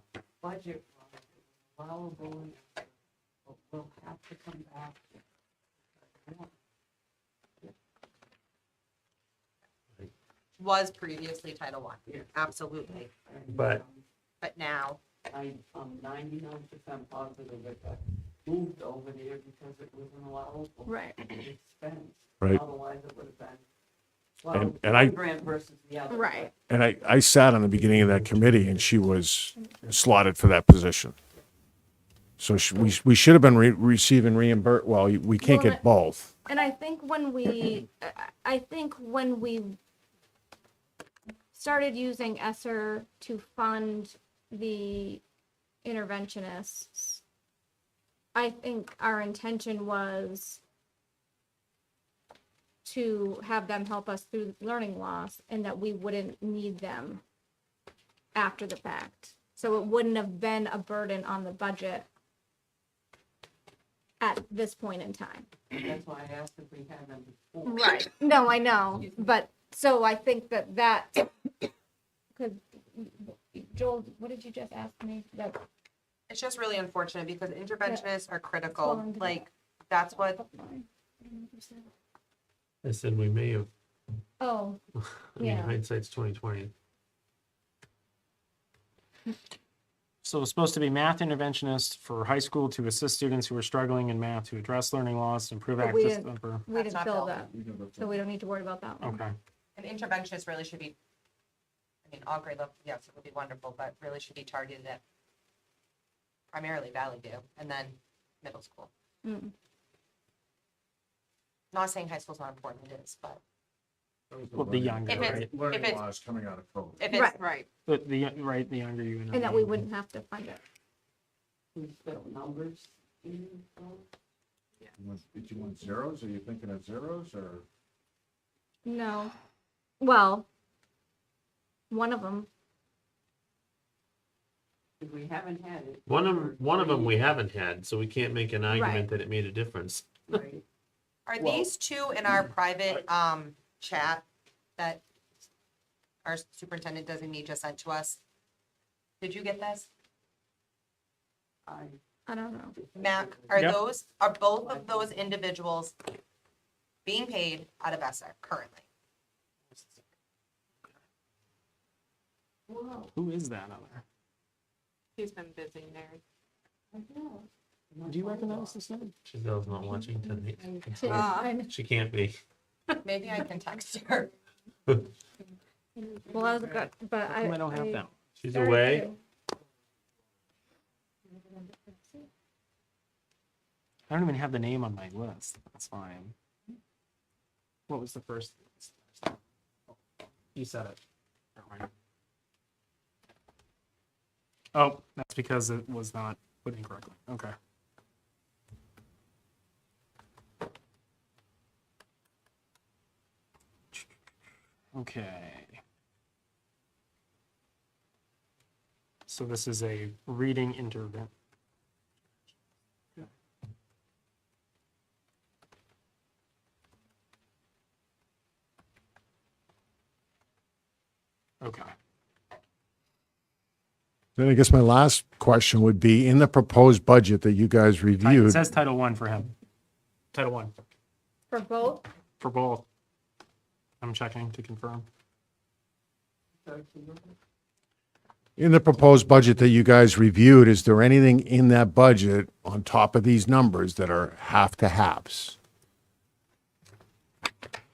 budget, wise, it was allowable, and but we'll have to come back. was previously Title One, Yeah. absolutely, And, But- um, but now, I, I'm ninety-nine percent positive that that moved over there because it was an allowable right, expense. Right. Otherwise, it would have been, well, And- and I- one brand versus the other. right. And I, I sat on the beginning of that committee and she was slotted for that position. So sh we, we should have been re- receiving reimbursed, well, we can't Well, get both. And I think when we, I- I think when we started using Esser to fund the interventionists, I think our intention was to have them help us through learning loss and that we wouldn't need them after the fact. So it wouldn't have been a burden on the budget at this point in time. but That's why I asked if we had them before. Right. No, I know, but, so I think that that, because Joel, what did you just ask me? That, it's just really unfortunate because interventionists Well, are critical, and- like, that's what, I said we may have, oh, I mean, Yeah. hindsight's twenty twenty. So it's supposed to be math interventionist for high school to assist students who are struggling in math to address learning loss, improve But we access. didn't- for- we That's didn't not fill filled. that, so we don't need to worry about that one. Okay. an interventionist really should be, I mean, all grade level, yes, it would be wonderful, but really should be targeted at primarily Valley View and then middle school. Mm. Not saying high school's not important, it is, but Well, the younger, If it's- right? if it's- laws coming out of COVID. if it's, Right. But the, right, the younger you. And that we intervene. wouldn't have to fund it. We spelled numbers in, um, Did you want zeros? Are you thinking of zeros or? No, well, one of them, if we haven't had it. One of, for one of them three we haven't had, so we can't make an Right. argument that it made a difference. Right, are Well- these two in our private, um, chat that our superintendent designee just sent to us? Did you get this? I. I don't know. Mac, are Yep. those, are both of those individuals being paid out of ESSER currently? Wow, Who is that other? He's been busy there. I know. Do you recognize this name? Giselle's not watching tonight. I know. She can't be. Uh, Maybe I can text her. Well, I was, good, but I. I don't have that. She's Sorry, away. too. I don't even have the name on my list. That's fine. What was the first? You said it. Never mind. Oh, that's because it was not put in correctly. Okay. Okay. So this is a reading intervention. Okay. Then I guess my last question would be, in the proposed budget that you guys Ti- It reviewed, says Title One for him. Title One For both, for both. I'm checking to confirm. in the proposed budget that you guys reviewed, is there anything in that budget on top of these numbers that are half to halves?